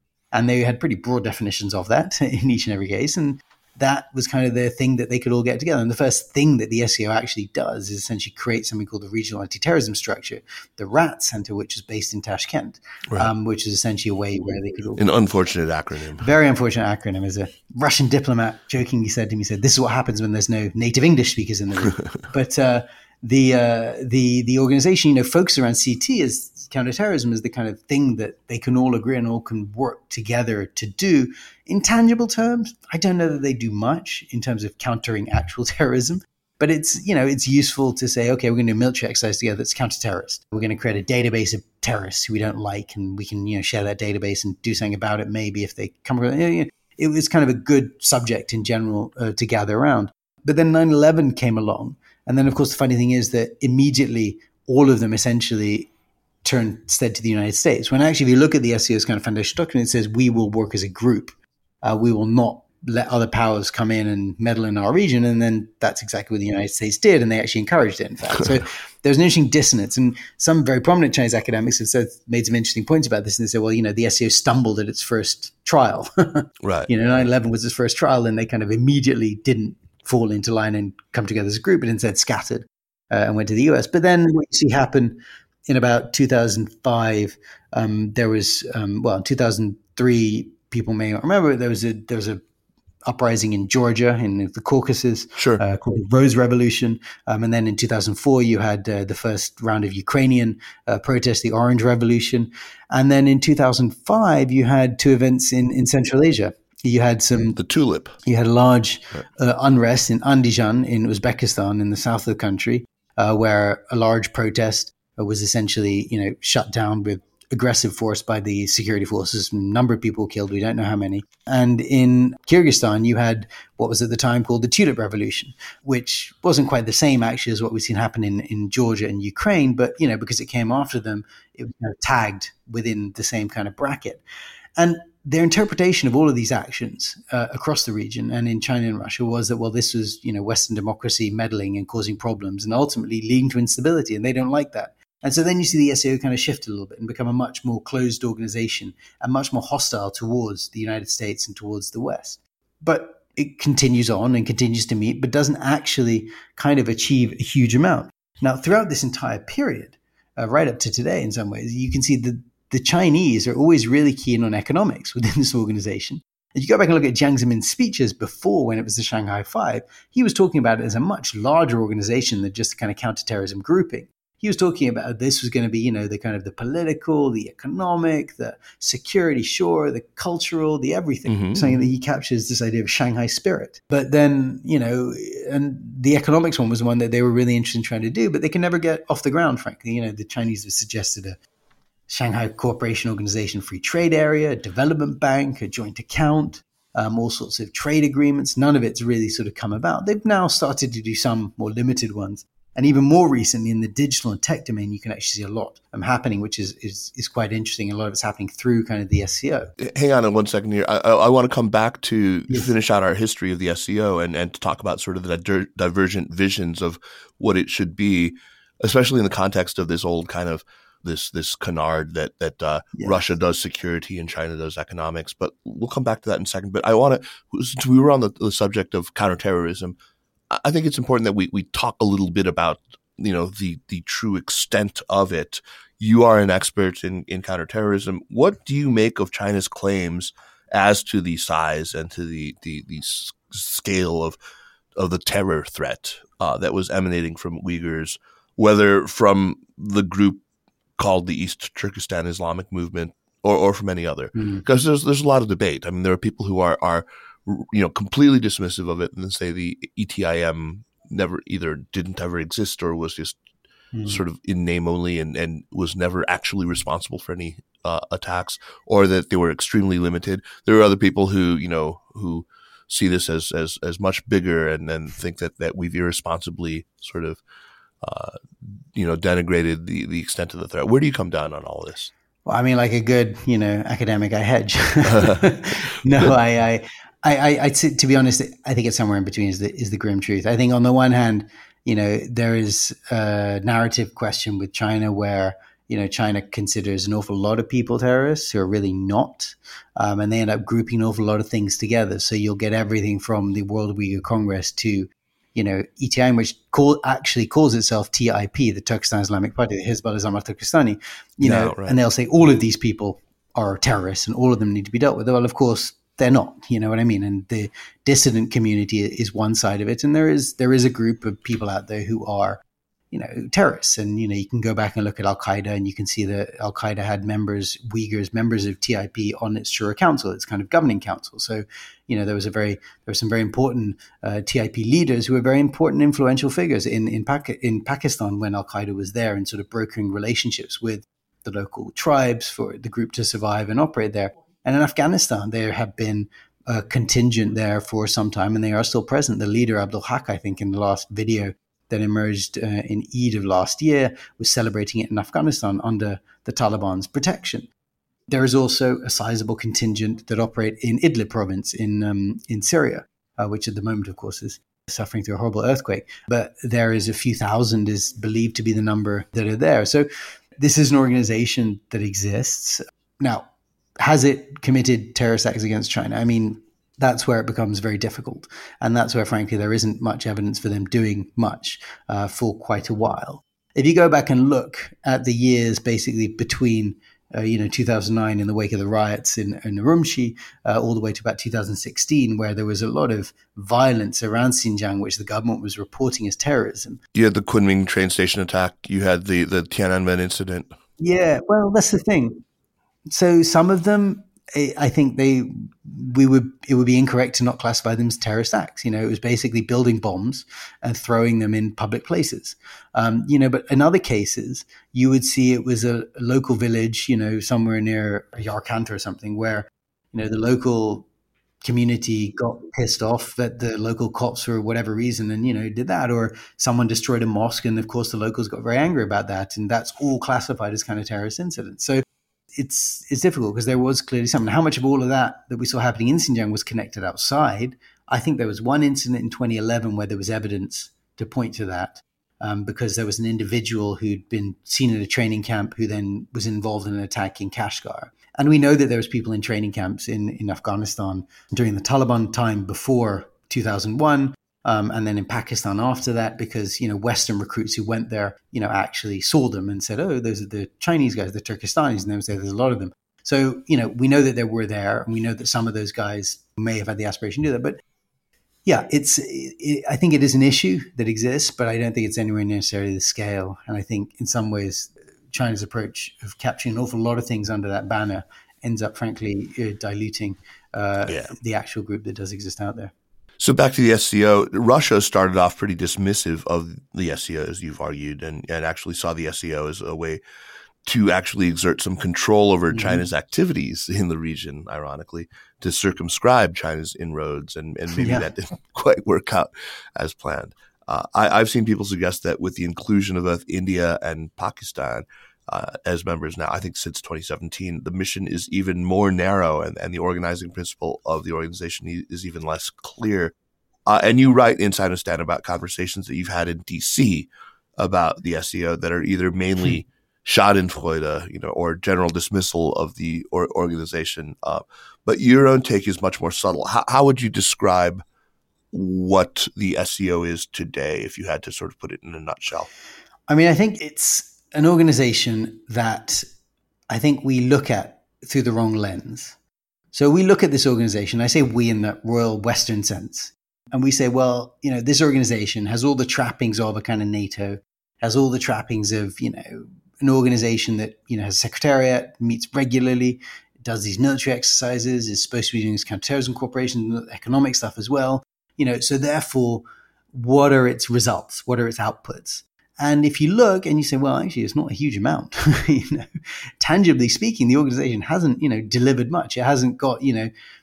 and they had pretty broad definitions of that in each and every case. And that was kind of the thing that they could all get together. And the first thing that the SCO actually does is essentially create something called the Regional Anti-Terrorism Structure, the RAT Center, which is based in Tashkent, right. um, which is essentially a way where they could all... An unfortunate acronym. Very unfortunate acronym. As a Russian diplomat jokingly said to me, said, this is what happens when there's no native English speakers in the room. but uh, the, uh, the, the organization, you know, focuses around CT is counterterrorism is the kind of thing that they can all agree and all can work together to do. In tangible terms, I don't know that they do much in terms of countering actual terrorism. But it's you know it's useful to say okay we're going to do a military exercise together that's counter-terrorist. We're going to create a database of terrorists who we don't like, and we can you know share that database and do something about it. Maybe if they come across, it was kind of a good subject in general uh, to gather around. But then 9/11 came along, and then of course the funny thing is that immediately all of them essentially turned instead to the United States. When actually, if you look at the SCO's kind of foundation document, it says we will work as a group. Uh, we will not let other powers come in and meddle in our region. And then that's exactly what the United States did. And they actually encouraged it, in fact. So there's an interesting dissonance. And some very prominent Chinese academics have said, made some interesting points about this. And they say, well, you know, the SCO stumbled at its first trial. right. You know, 9 11 was its first trial. And they kind of immediately didn't fall into line and come together as a group, but instead scattered uh, and went to the US. But then what you see happen in about 2005, um, there was um, well, in 2003, people may remember there was a there was a uprising in Georgia in the Caucasus, sure. uh, called the Rose Revolution, um, and then in 2004 you had uh, the first round of Ukrainian uh, protests, the Orange Revolution, and then in 2005 you had two events in in Central Asia. You had some the tulip. You had a large uh, unrest in Andijan in Uzbekistan in the south of the country, uh, where a large protest was essentially, you know, shut down with aggressive force by the security forces. A number of people killed. We don't know how many. And in Kyrgyzstan, you had what was at the time called the Tulip Revolution, which wasn't quite the same actually as what we've seen happen in, in Georgia and Ukraine. But, you know, because it came after them, it was tagged within the same kind of bracket. And their interpretation of all of these actions uh, across the region and in China and Russia was that well, this was you know Western democracy meddling and causing problems and ultimately leading to instability, and they don't like that. And so then you see the SCO kind of shift a little bit and become a much more closed organization and much more hostile towards the United States and towards the West. But it continues on and continues to meet, but doesn't actually kind of achieve a huge amount. Now, throughout this entire period, uh, right up to today, in some ways, you can see that the Chinese are always really keen on economics within this organization. If you go back and look at Jiang Zemin's speeches before when it was the Shanghai Five, he was talking about it as a much larger organization than just a kind of counterterrorism grouping he was talking about this was going to be, you know, the kind of the political, the economic, the security, sure, the cultural, the everything. Mm-hmm. Something that he captures this idea of Shanghai spirit. But then, you know, and the economics one was one that they were really interested in trying to do, but they can never get off the ground, frankly. You know, the Chinese have suggested a Shanghai Cooperation Organization free trade area, a development bank, a joint account. Um, all sorts of trade agreements. None of it's really sort of come about. They've now started to do some more limited ones. And even more recently, in the digital and tech domain, you can actually see a lot um, happening, which is, is is quite interesting. A lot of it's happening through kind of the SCO. Hang on one second here. I, I, I want to come back to yes. finish out our history of the SCO and, and to talk about sort of the di- divergent visions of what it should be, especially in the context of this old kind of this this canard that that uh, yes. Russia does security and China does economics. But we'll come back to that in a second. But I want to, since we were on the, the subject of counterterrorism, I think it's important that we, we talk a little bit about you know the the true extent of it. You are an expert in, in counterterrorism. What do you make of China's claims as to the size and to the the, the scale of of the terror threat uh, that was emanating from Uyghurs, whether from the group called the East Turkestan Islamic Movement or, or from any other? Because mm-hmm. there's there's a lot of debate. I mean, there are people who are are you know, completely dismissive of it and then say the ETIM never either didn't ever exist or was just mm. sort of in name only and, and was never actually responsible for any uh, attacks or that they were extremely limited. There are other people who, you know, who see this as, as, as much bigger and then think that, that we've irresponsibly sort of, uh, you know, denigrated the, the extent of the threat. Where do you come down on all this? Well, I mean, like a good, you know, academic, I hedge. no, I, I, I, I, I to, to be honest, I think it's somewhere in between is the is the grim truth. I think on the one hand, you know, there is a narrative question with China where you know China considers an awful lot of people terrorists who are really not, um, and they end up grouping an awful lot of things together. So you'll get everything from the World Uyghur Congress to you know, ETIM, which call, actually calls itself TIP, the Turkestan Islamic Party, the Hizbut Islam Turkestani, you no, know, right. and they'll say all of these people are terrorists and all of them need to be dealt with. Well, of course, they're not. You know what I mean? And the dissident community is one side of it, and there is there is a group of people out there who are, you know, terrorists. And you know, you can go back and look at Al Qaeda, and you can see that Al Qaeda had members, Uyghurs, members of TIP on its Shura Council, its kind of governing council. So, you know, there was a very there were some very important uh, TIP leaders who were very important, influential figures in in, Pac- in Pakistan when Al Qaeda was there, and sort of brokering relationships with the local tribes for the group to survive and operate there. And in Afghanistan, there have been a contingent there for some time, and they are still present. The leader, Abdul Haq, I think, in the last video that emerged uh, in Eid of last year, was celebrating it in Afghanistan under the Taliban's protection. There is also a sizable contingent that operate in Idlib province in um, in Syria, uh, which at the moment, of course, is suffering through a horrible earthquake. But there is a few thousand is believed to be the number that are there. So this is an organization that exists. Now, has it committed terrorist acts against China? I mean, that's where it becomes very difficult. And that's where, frankly, there isn't much evidence for them doing much uh, for quite a while. If you go back and look at the years basically between uh, you know, 2009 in the wake of the riots in, in Urumqi, uh, all the way to about 2016, where there was a lot of violence around Xinjiang, which the government was reporting as terrorism. You had the Kunming train station attack. You had the, the Tiananmen incident. Yeah, well, that's the thing so some of them, I think they we would it would be incorrect to not classify them as terrorist acts. You know, it was basically building bombs and throwing them in public places. Um, you know, but in other cases, you would see it was a, a local village, you know, somewhere near Yarkanta or something, where you know the local community got pissed off that the local cops for whatever reason and you know did that or someone destroyed a mosque and of course the locals got very angry about that and that's all classified as kind of terrorist incidents so it's it's difficult because there was clearly something. How much of all of that that we saw happening in Xinjiang was connected outside? I think there was one incident in 2011 where there was evidence to point to that. um, because there was an individual who'd been seen in a training camp who then was involved in an attack in Kashgar. And we know that there was people in training camps in, in Afghanistan during the Taliban time before 2001. Um, and then in Pakistan after that, because you know Western recruits who went there, you know, actually saw them and said, "Oh, those are the Chinese guys, the Turkistanis," and they would say there's a lot of them. So you know, we know that they were there, and we know that some of those guys may have had the aspiration to do that. But yeah, it's. It, I think it is an issue that exists, but I don't think it's anywhere necessarily the scale. And I think in some ways, China's approach of capturing an awful lot of things under that banner ends up, frankly, uh, diluting uh, yeah. the actual group that does exist out there. So back to the SCO, Russia started off pretty dismissive of the SCO, as you've argued, and, and actually saw the SCO as a way to actually exert some control over mm-hmm. China's activities in the region, ironically, to circumscribe China's inroads. And, and maybe yeah. that didn't quite work out as planned. Uh, I, have seen people suggest that with the inclusion of both India and Pakistan uh, as members now, I think since 2017, the mission is even more narrow and, and the organizing principle of the organization is even less clear. Uh, and you write in Sinostan about conversations that you've had in DC about the SCO that are either mainly Schadenfreude, you know, or general dismissal of the or organization. Uh, but your own take is much more subtle. How, how would you describe what the SCO is today, if you had to sort of put it in a nutshell? I mean, I think it's an organization that I think we look at through the wrong lens. So we look at this organization, I say we in the royal Western sense, and we say, well, you know, this organization has all the trappings of a kind of NATO, has all the trappings of, you know, an organization that you know has a secretariat, meets regularly, does these military exercises, is supposed to be doing this counterterrorism cooperation, economic stuff as well. You know, so therefore, what are its results? What are its outputs? And if you look and you say, well, actually, it's not a huge amount. you know, tangibly speaking, the organization hasn't, you know, delivered much. It hasn't got, you know,